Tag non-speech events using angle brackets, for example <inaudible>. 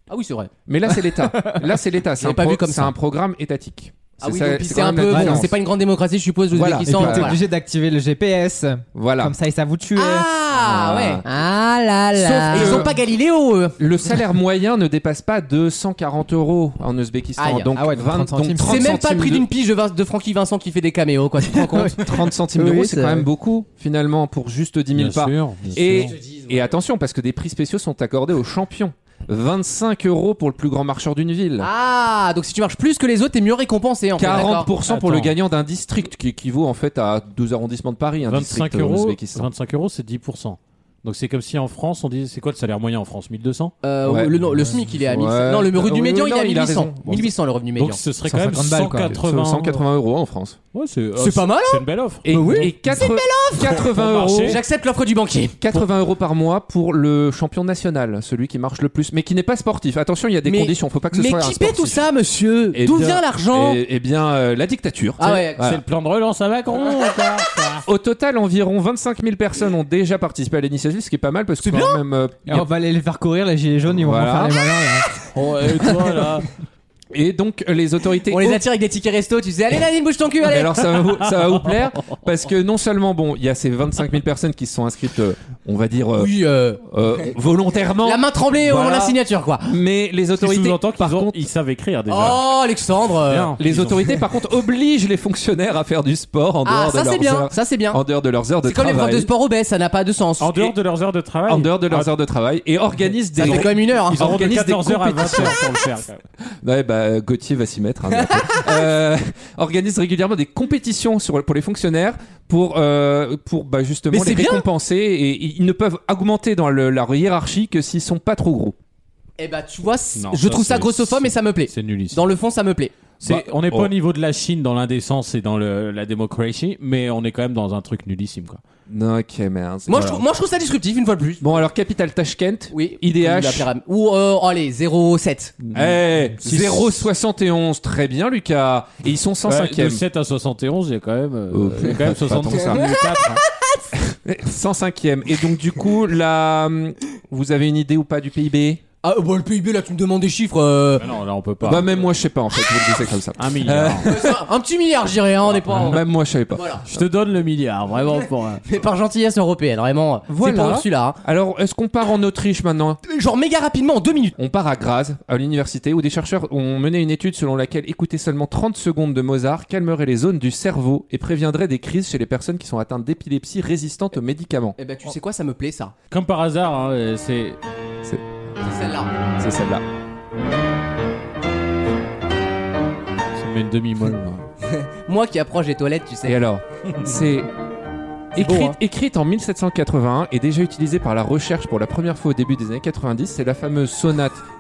Ah oui, c'est vrai. Mais là, c'est l'État. Là, <laughs> c'est l'État. C'est l'ai un, pas pro- vu comme c'est ça. un programme étatique. Ah oui, ça- donc, puis c'est c'est quand un même la peu bon, différence. c'est pas une grande démocratie, je suppose, Voilà, l'Ouzbékistan. et puis, T'es voilà. obligé d'activer le GPS. Voilà. Comme ça, et ça vous tue. Ah ouais. Ah là là. Sauf qu'ils euh, ont pas Galiléo eux. Le salaire moyen ne dépasse pas 240 euros en Ouzbékistan. Aïe. Donc, Ah ouais, donc 20 30 centimes. donc 30 C'est même pas le prix centimes d'une pige de, Vin- de Francky Vincent qui fait des caméos quoi, tu <laughs> te rends compte de- 30 <laughs> centimes d'euros, Oui, c'est c'est quand vrai. même beaucoup, finalement, pour juste 10 000 pas. sûr. bien Et, sûr. et attention, parce que des prix spéciaux sont accordés aux champions. 25 euros pour le plus grand marcheur d'une ville. Ah, donc si tu marches plus que les autres, t'es mieux récompensé en fait. d'accord. 40% pour le Attends. gagnant d'un district, qui équivaut en fait à deux arrondissements de Paris. Un 25 district, euh, euros, Ouzbékistan. 25 euros, c'est 10%. Donc c'est comme si en France, on disait c'est quoi le salaire moyen en France 1200 Euh, Ouais. le, non, le SMIC il est à 1000. Ouais. Non, le revenu Oui, médian oui, il est à non, il a 1800. raison. Bon, 1800 le revenu médian. Donc ce serait quand même 150 balles, quoi. 180. 180 euros en France. Ouais, c'est ah, C'est pas mal. C'est une belle offre. hein. Et, et 4 80, Pour euros, marcher. J'accepte l'offre du banquier. 80 euros par mois pour le champion national, celui qui marche le plus, mais qui n'est pas sportif. Attention, il y a des Mais- conditions, faut pas que ce Mais soit un qui paie sportif. tout ça, monsieur Eh D'où bien- vient l'argent Eh eh bien, euh, la dictature. Ah ouais, C'est le plan de relance à <laughs> Macron. quoi. Au total, environ 25 000 personnes ont déjà participé à l'initiative, ce qui est pas mal parce que quand même. euh, Et on va aller les faire courir, les gilets jaunes, ils vont Voilà. en faire les malins. là. Oh, et toi là Et donc, euh, les autorités. On les attire avec des tickets resto, tu sais, allez Nadine, bouge ton cul, Mais allez alors ça va, vous, ça <laughs> va vous plaire parce que non seulement bon il y a ces 25 000 personnes qui se sont inscrites euh, on va dire euh, Oui, euh, euh, volontairement la main tremblée au moment de la Voilà. signature, quoi. mais les Tu autorités sous-entends par qu'ils ont- contre ils savent écrire déjà. Oh, Alexandre euh, Bien. les Ils ont- autorités par contre obligent les fonctionnaires à faire du sport en Ah, dehors ça de c'est leurs bien, heures ça c'est bien. en dehors de leurs heures de C'est comme les travail profs de sport obèses, ça n'a pas de sens. En dehors de leurs heures de travail. en dehors de leurs Ah, heures de travail et organisent des Ça fait quand même une heure. hein. Ils auront de organisent des 14h à 20h pour le faire. quand même. Ouais, bah, Gauthier va s'y mettre. hein, bientôt. Euh, organise régulièrement des compétitions sur, pour les fonctionnaires pour, euh, pour bah, justement Mais c'est les bien. récompenser. Et ils ne peuvent augmenter dans le- leur hiérarchie que s'ils sont pas trop gros. Eh bah, tu vois, c- Non, je trouve ça c'est- grossophobe, mais ça me plaît. C'est nullissime. Dans le fond, ça me plaît. C'est- Bah, on n'est pas oh. au niveau de la Chine dans l'indécence et dans le- la démocratie, mais on est quand même dans un truc nullissime. Quoi. Non, ok, merde. Moi, je trouve, moi, je trouve ça disruptif, une fois de plus. Bon, alors, Capital Tashkent. Oui. IDH. Ou la pyramide. Ou, euh, allez, 0,7. Eh, 0,71, très bien, Lucas. Et ils sont Ouais, 105e. de 7 à 71, il y a quand même, euh, Oh, il y a quand même pas- pas tant que 75 ça. 004, hein. 105e. Et donc, du coup, là, hum, vous avez une idée ou pas du PIB Ah, bah, le PIB, là, tu me demandes des chiffres. euh, Bah non, là, on peut pas. Bah, même moi, je sais pas, en fait, je vous le disais comme ça. un milliard. un petit milliard, je dirais, hein, on est pas. Même moi, je savais pas. Voilà. Je te donne le milliard, vraiment. Pour, un- Mais par gentillesse européenne, vraiment. C'est Voilà. pour celui-là. Alors, est-ce qu'on part en Autriche maintenant hein. Genre méga rapidement, en deux minutes. On part à Graz, à l'université, où des chercheurs ont mené une étude selon laquelle écouter seulement 30 secondes de Mozart calmerait les zones du cerveau et préviendrait des crises chez les personnes qui sont atteintes d'épilepsie résistante aux médicaments. Eh bah, tu sais quoi, ça me plaît, ça. Comme par hasard, hein, euh, c'est. C'est celle-là. C'est celle-là. Ça me met une demi-molle. moi. Moi qui approche des toilettes, tu Et sais. <laughs> alors, c'est écrite, beau, hein. écrite en 1781 et déjà utilisée par la recherche pour la première fois au début des années 90, c'est la fameuse sonate